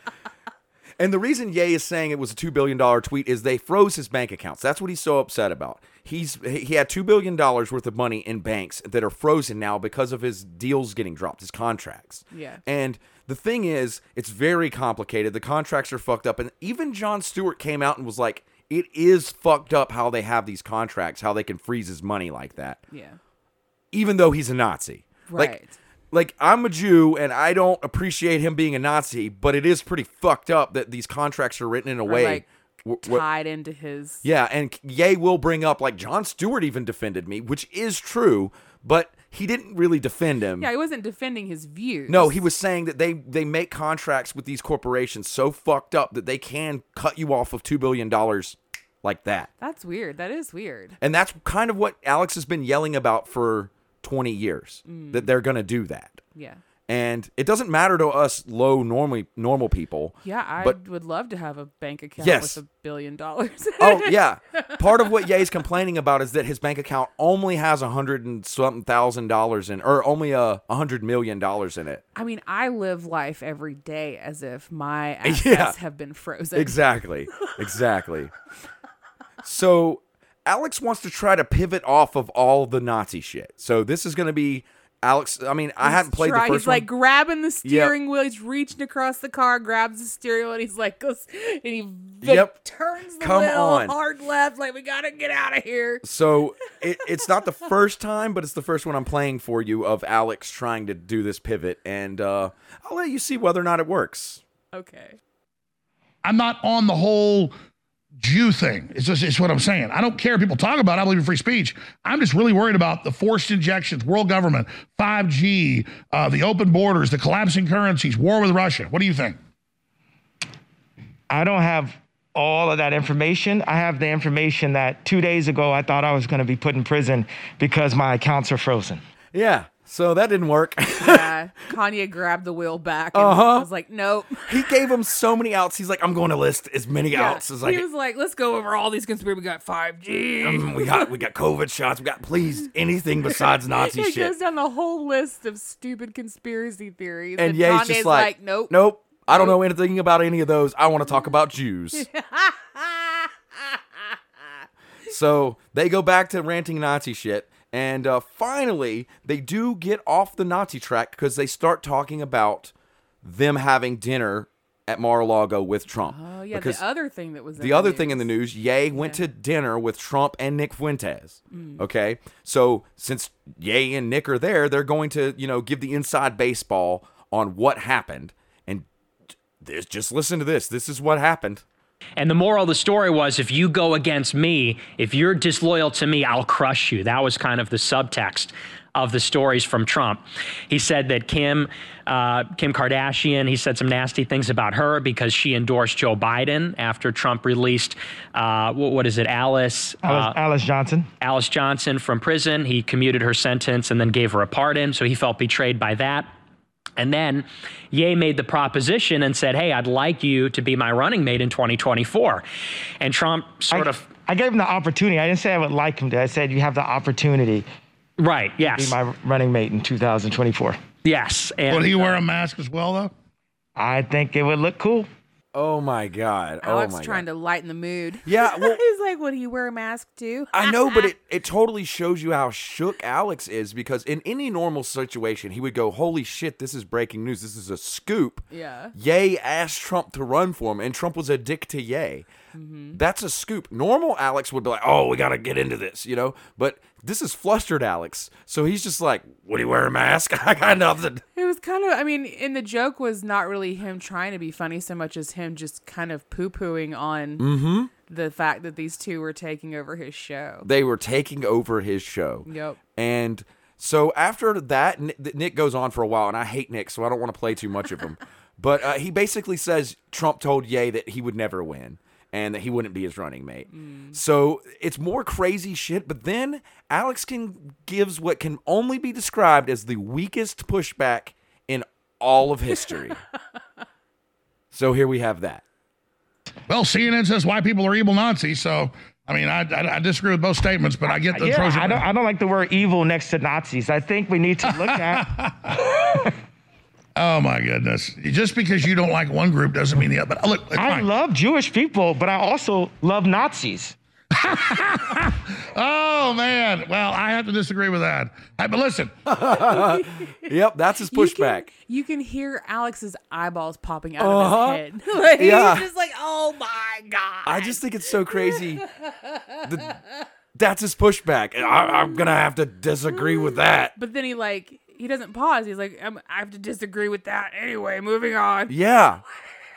and the reason Ye is saying it was a two billion dollar tweet is they froze his bank accounts. That's what he's so upset about. He's he he had two billion dollars worth of money in banks that are frozen now because of his deals getting dropped, his contracts. Yeah. And the thing is, it's very complicated. The contracts are fucked up, and even John Stewart came out and was like, "It is fucked up how they have these contracts, how they can freeze his money like that." yeah. even though he's a Nazi. Like, Right. like I'm a Jew and I don't appreciate him being a Nazi, but it is pretty fucked up that these contracts are written in a way. like, w- w- Tied into his yeah, and Ye will bring up like John Stewart even defended me, which is true, but he didn't really defend him. Yeah, he wasn't defending his views. No, he was saying that they they make contracts with these corporations so fucked up that they can cut you off of two billion dollars like that. That's weird. That is weird. And that's kind of what Alex has been yelling about for 20 years Mm. that they're going to do that. Yeah. And it doesn't matter to us low normally normal people. Yeah, I But would love to have a bank account Yes. with a billion dollars. oh yeah, part of what Ye's complaining about is that his bank account only has a hundred and something thousand dollars in, or only a hundred million dollars in it. I mean, I live life every day as if my assets Yeah. have been frozen. Exactly. Exactly. so Alex wants to try to pivot off of all the Nazi shit. So this is going to be Alex. I mean, I hadn't played Try- the first he's one. like grabbing the steering wheel. He's reaching across the car, grabs the steering wheel, and he's like, goes, and he like, Yep. turns the Come wheel on. hard left. Like, we got to get out of here. So it, it's not the first time, but it's the first one I'm playing for you of Alex trying to do this pivot, and uh, I'll let you see whether or not it works. Okay. I'm not on the whole Jew thing. It's just it's what I'm saying. I don't care. People talk about. It. I believe in free speech. I'm just really worried about the forced injections, world government, 5G, uh, the open borders, the collapsing currencies, war with Russia. What do you think? I don't have all of that information. I have the information that two days ago I thought I was going to be put in prison because my accounts are frozen. Yeah. So that didn't work. Yeah. Kanye grabbed the wheel back and Uh-huh. I was like, nope. he gave him so many outs. He's like, I'm going to list as many Yeah. outs as I he can. was like, let's go over all these conspiracy. We got 5G. Mm, we got we got COVID shots. We got please anything besides Nazi It shit. goes down the whole list of stupid conspiracy theories. And that Ye's Kanye's just like, nope. nope. I don't know anything about any of those. I want to talk about Jews. So they go back to ranting Nazi shit. And uh, finally, they do get off the Nazi track because they start talking about them having dinner at Mar a Lago with Trump. Oh yeah, because the other thing that was in the other thing in the news. news, Ye went to dinner with Trump and Nick Fuentes. Mm. Okay. So since Ye and Nick are there, they're going to, you know, give the inside baseball on what happened. And this, just listen to this. This is what happened. And the moral of the story was if you go against me, if you're disloyal to me, I'll crush you. That was kind of the subtext of the stories from Trump. He said that Kim, uh, Kim Kardashian, he said some nasty things about her because she endorsed Joe Biden after Trump released, uh, wh- what is it, Alice? Alice, Uh, Alice Johnson. Alice Johnson from prison. He commuted her sentence and then gave her a pardon. So he felt betrayed by that. And then Ye made the proposition and said, Hey, I'd like you to be my running mate in 2024. And Trump sort I, of, I gave him the opportunity. I didn't say I would like him to. I said you have the opportunity to right, be yes. my running mate in 2024. yes. And Would he wear a mask as well, though? I think it would look cool. Oh my God. Alex oh my trying God. to lighten the mood. Yeah, well- he's like, "Would you wear a mask too?" I know, but it, it totally shows you how shook Alex is because in any normal situation, he would go, Holy shit, this is breaking news. This is a scoop. Yeah. Yay asked Trump to run for him, and Trump was a dick to Yay. That's a scoop. Normal Alex would be like, Oh, we got to get into this, you know? But this is flustered Alex. So he's just like, Would he wear a mask? I got nothing. It was kind of. I mean, and the joke was not really him trying to be funny so much as him just kind of poo pooing on Mm-hmm. the fact that these two were taking over his show. They were taking over his show. Yep. And so after that, Ni- th- Nick goes on for a while, and I hate Nick, so I don't want to play too much of him. but uh, he basically says Trump told Ye that he would never win and that he wouldn't be his running mate. Mm. So it's more crazy shit. But then Alex can gives what can only be described as the weakest pushback in all of history. so here we have that. well, CNN says why people are evil Nazis. So, I mean, I, I, I disagree with both statements, but I get the Yeah, Trojan. I don't, I don't like the word evil next to Nazis. I think we need to look at. oh my goodness! Just because you don't like one group doesn't mean the other. But uh, look, it's I fine. love Jewish people, but I also love Nazis. oh man! Well, I have to disagree with that. I- but listen, Yep, that's his You can- pushback. You can, hear Alex's eyeballs popping out of his head. Like, Uh-huh. Yeah. He's just like, oh my god. I just think it's so crazy. that- that's his pushback. I, I'm gonna have to disagree with that. But then he like he doesn't pause. He's like, i I have to disagree with that anyway. Moving on. Yeah.